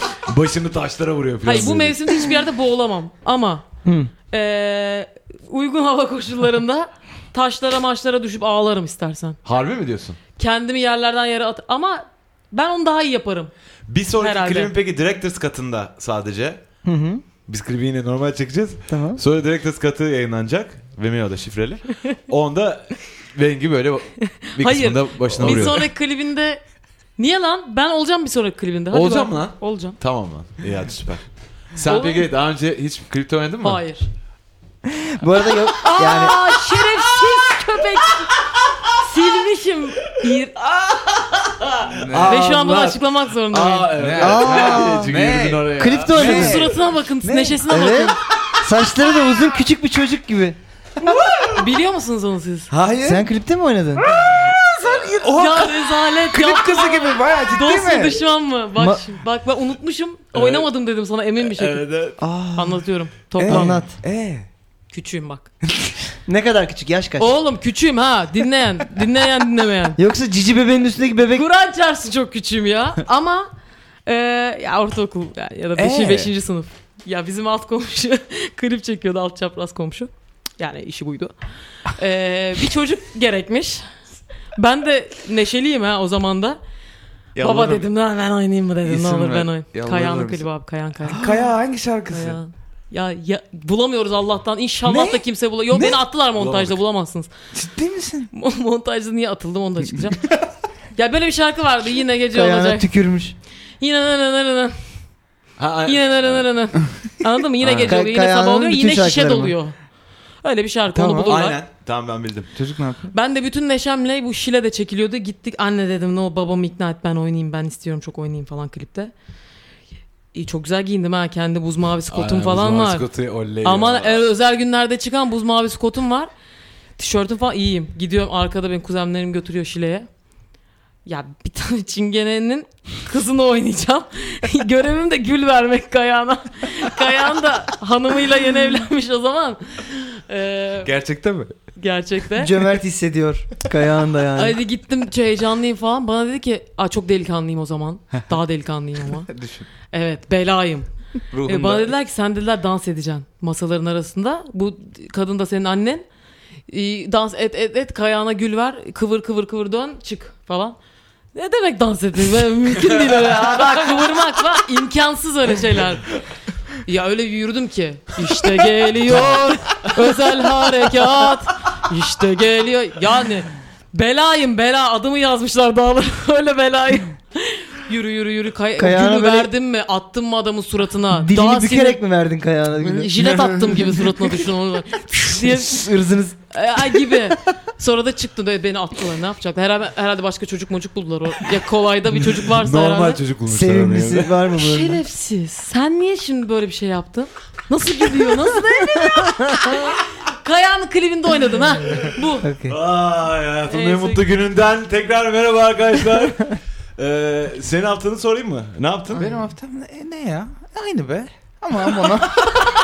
Başını taşlara vuruyor falan. Hayır bu böyle. mevsimde hiçbir yerde boğulamam. Ama Hı. eee, uygun hava koşullarında taşlara maçlara düşüp ağlarım istersen. Harbi mi diyorsun? Kendimi yerlerden yere at. Ama ben onu daha iyi yaparım. Bir sonraki Herhalde. klibin peki Directors Cut'ında sadece. Hı hı. Biz klibi yine normal çekeceğiz. Tamam. Sonra Directors Cut'ı yayınlanacak. Vimeo'da şifreli. Onda Bengi böyle bir Hayır. kısmında başına Bir vuruyor. sonraki klibinde Niye lan? Ben olacağım bir sonraki klibinde. Hadi Olacağım bak. lan. Olacağım. Tamam lan. İyi hadi süper. Sen Oğlum- peki daha önce hiç kripto oynadın mı? Hayır. Bu arada yok yani Aa şerefsiz köpek. Silmişim. Bir... Ve şu an bunu Allah. açıklamak zorundayım. Aa evet. Ne? Aa. Çünkü Ne? yürüdün oraya. klip de Şunun oynadı. suratına bakın, neşesine Evet. bakın. Saçları da uzun küçük bir çocuk gibi. Biliyor musunuz onu siz? Hayır. Sen klipte mi oynadın? ya rezalet ya. klip kızı gibi bayağı ciddi Dost mu mi? düşman mı? Bak, Ma- şimdi, bak ben unutmuşum. Oynamadım dedim sana emin bir şekilde. Evet, evet. Aa, Anlatıyorum. E, Toplam. Anlat. E. Küçüğüm bak. ne kadar küçük yaş kaç? Oğlum küçüğüm ha. Dinleyen. Dinleyen dinlemeyen. Yoksa cici bebeğin üstündeki bebek Kur'an çarpsın çok küçüğüm ya. Ama e, ya ortaokul ya, ya da 5. Ee? 5. sınıf. Ya bizim alt komşu klip çekiyordu alt çapraz komşu. Yani işi buydu. E, bir çocuk gerekmiş. Ben de neşeliyim ha o zaman da. Baba Yalvarırım. dedim lan ben oynayayım mı dedim. Ne İsim olur ver. ben oynayayım. Yalvarırım Ah, Kayan'ın bize. klibi abi Kayan Kayan. Kaya hangi şarkısı? Ya, ya, ya bulamıyoruz Allah'tan. İnşallah Ne? da kimse bulamaz. Yok Ne? beni attılar montajda Bulamadık. bulamazsınız. Ciddi misin? Mon- montajda niye atıldım onu da açıklayacağım. ya böyle bir şarkı vardı yine gece kayağına olacak. tükürmüş. Yine nara nara nara. Ha, Yine nara nara nara. Anladın mı? Yine Aynen. gece oluyor, yine Kayahan'ın sabah oluyor, bütün yine şişe şarkıları mı? doluyor. Öyle bir şarkı onu Tamam, bulurlar. Aynen. Tamam ben bildim. Çocuk ne yapıyor? Ben de bütün neşemle bu Şile de çekiliyordu. Gittik anne dedim ne o babamı ikna et ben oynayayım ben istiyorum çok oynayayım falan klipte. İyi, çok güzel giyindim ha kendi buz mavisi kotum falan var. Ama e, özel günlerde çıkan buz mavisi kotum var. Tişörtüm falan iyiyim. Gidiyorum arkada benim kuzenlerim götürüyor Şile'ye. Ya bir tane çingenenin kızını oynayacağım. Görevim de gül vermek Kayahan'a. Kayahan da hanımıyla yeni evlenmiş o zaman. Ee, Gerçekten mi? gerçekte. Cömert hissediyor kayağında yani. Hadi gittim şey, heyecanlıyım falan. Bana dedi ki Aa, çok delikanlıyım o zaman. Daha delikanlıyım ama. Düşün. Evet belayım. Ruhunda. E, bana dediler ki sen dediler dans edeceksin masaların arasında. Bu kadın da senin annen. E, dans et et et kayağına gül ver. Kıvır kıvır kıvır dön çık falan. Ne demek dans etmek? Ben- mümkün değil öyle. Ha, Bak kıvırmak falan imkansız öyle şeyler. Ya öyle bir yürüdüm ki işte geliyor özel harekat işte geliyor yani belayım bela adımı yazmışlar dağlara öyle belayım. Yürü yürü yürü kay- Kayağına gülü böyle- verdin mi attın mı adamın suratına Dilini Daha bükerek mi verdin kayağına? sinir- Gülüm? jilet attım gibi suratına düşün onu da. diye Irzınız e, ay gibi. Sonra da çıktı da beni attılar ne yapacaklar herhalde, herhalde başka çocuk mocuk buldular o. Ya kolayda bir çocuk varsa herhalde. çocuk sevimlisi var mı böyle? Şerefsiz. Sen niye şimdi böyle bir şey yaptın? Nasıl gidiyor? Nasıl Kayağın klibinde oynadın ha. Bu. Okay. Vay hayatımın en Neyse. mutlu gününden tekrar merhaba arkadaşlar. ee, senin haftanı sorayım mı? Ne yaptın? Benim haftam ne, e, ne ya? Aynı be. Ama ama